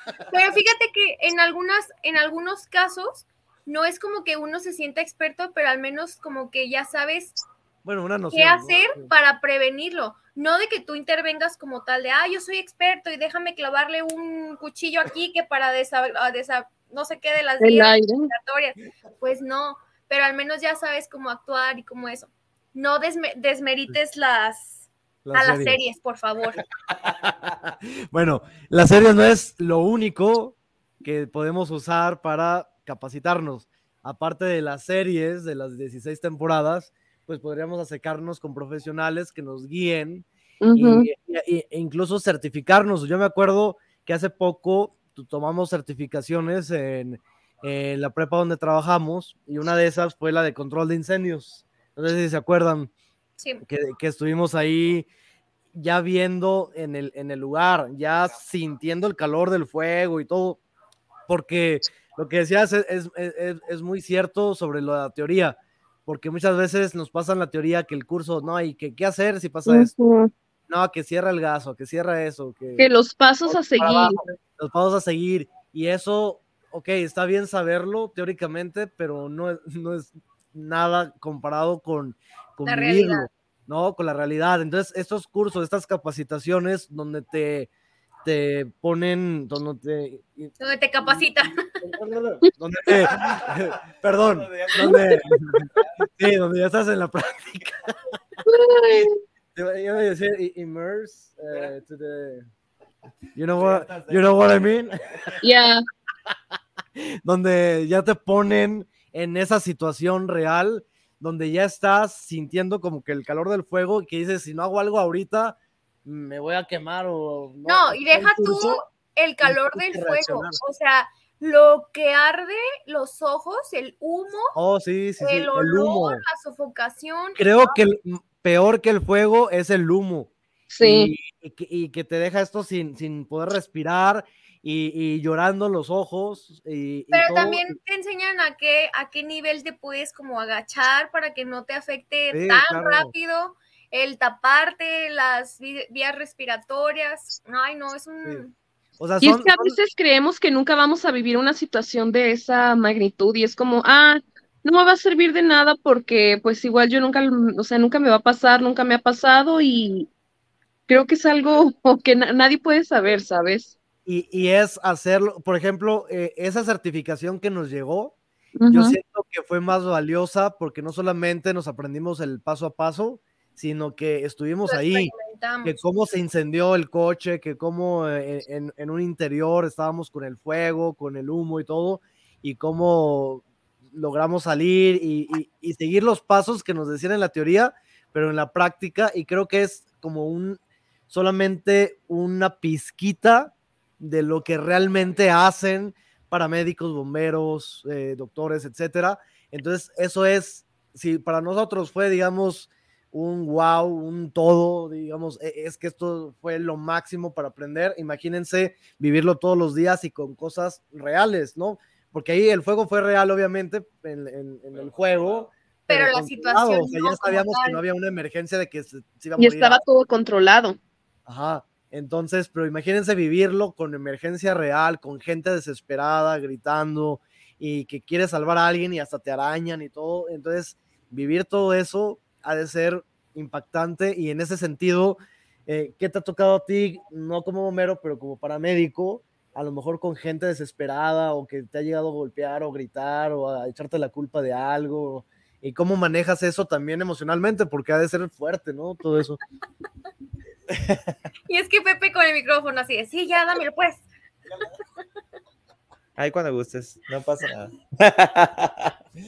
Pero fíjate que en, algunas, en algunos casos no es como que uno se sienta experto, pero al menos como que ya sabes bueno, una noción. ¿Qué hacer para prevenirlo? No de que tú intervengas como tal de, ah, yo soy experto y déjame clavarle un cuchillo aquí que para desa, no sé qué de las vías respiratorias. Pues no, pero al menos ya sabes cómo actuar y cómo eso. No desmerites las, a las series, por favor. bueno, las series no es lo único que podemos usar para capacitarnos. Aparte de las series de las 16 temporadas, pues podríamos acercarnos con profesionales que nos guíen e incluso certificarnos. Yo me acuerdo que hace poco tomamos certificaciones en, la prepa donde trabajamos y una de esas fue la de control de incendios. No sé si se acuerdan que, que, estuvimos ahí ya viendo en el, en el lugar, ya sintiendo el calor del fuego y todo, porque lo que decías es, es, es, es muy cierto sobre la teoría porque muchas veces nos pasan la teoría que el curso, no, hay que qué hacer si pasa esto. No, que cierra el gaso, que cierra eso. Que, que los pasos a seguir. los pasos a seguir. Y eso, ok, está bien saberlo teóricamente, pero no es, no es nada comparado con, con vivirlo, ¿no? Con la realidad. Entonces, estos cursos, estas capacitaciones donde te, te ponen, donde te... Donde te capacita. Donde te, perdón, donde, sí, donde ya estás en la práctica. Yo voy a decir immerse uh, to the... You know what, you know what I mean? Yeah. donde ya te ponen en esa situación real, donde ya estás sintiendo como que el calor del fuego y que dices, si no hago algo ahorita, me voy a quemar o... No, y deja tú el calor del fuego, o sea, lo que arde los ojos, el humo, oh, sí, sí, el, olor, la sofocación. Creo que peor que el fuego es el humo. Sí. Y, que, te deja esto sin, sin poder respirar y, llorando los ojos. Y, Pero también te enseñan a qué, a qué nivel te puedes como agachar para que no te afecte tan rápido el taparte las vías respiratorias. Ay, no, es un... y es que a veces creemos que nunca vamos a vivir una situación de esa magnitud y es como, ah, no me va a servir de nada porque pues igual yo nunca, o sea, nunca me va a pasar, nunca me ha pasado y creo que es algo que nadie puede saber, ¿sabes? Y, y, es hacerlo, por ejemplo, eh, esa certificación que nos llegó, yo siento que fue más valiosa porque no solamente nos aprendimos el paso a paso, sino que estuvimos ahí, que cómo se incendió el coche, que cómo eh, en, un interior estábamos con el fuego, con el humo y todo, y cómo logramos salir y, seguir los pasos que nos decían en la teoría, pero en la práctica, y creo que es como un, solamente una pizquita de lo que realmente hacen paramédicos, bomberos, eh, doctores, etcétera. Entonces, eso es, si para nosotros fue, digamos, un wow, un todo, digamos, e, es que esto fue lo máximo para aprender. Imagínense vivirlo todos los días y con cosas reales, ¿no? Porque ahí el fuego fue real, obviamente, en, el juego. Pero, la situación. O sea, ya sabíamos que no había una emergencia de que se, iba a morir. Y estaba todo controlado. Ajá. Entonces, pero imagínense vivirlo con emergencia real, con gente desesperada, gritando y que quiere salvar a alguien y hasta te arañan y todo. Entonces, vivir todo eso ha de ser impactante y en ese sentido, eh, ¿qué te ha tocado a ti, no como bombero, pero como paramédico, a lo mejor con gente desesperada o que te ha llegado a golpear o gritar o a echarte la culpa de algo? ¿Y cómo manejas eso también emocionalmente? Porque ha de ser fuerte, ¿no? Todo eso. y es que Pepe con el micrófono así de, sí, ya dámelo pues. Ahí cuando gustes, no pasa nada.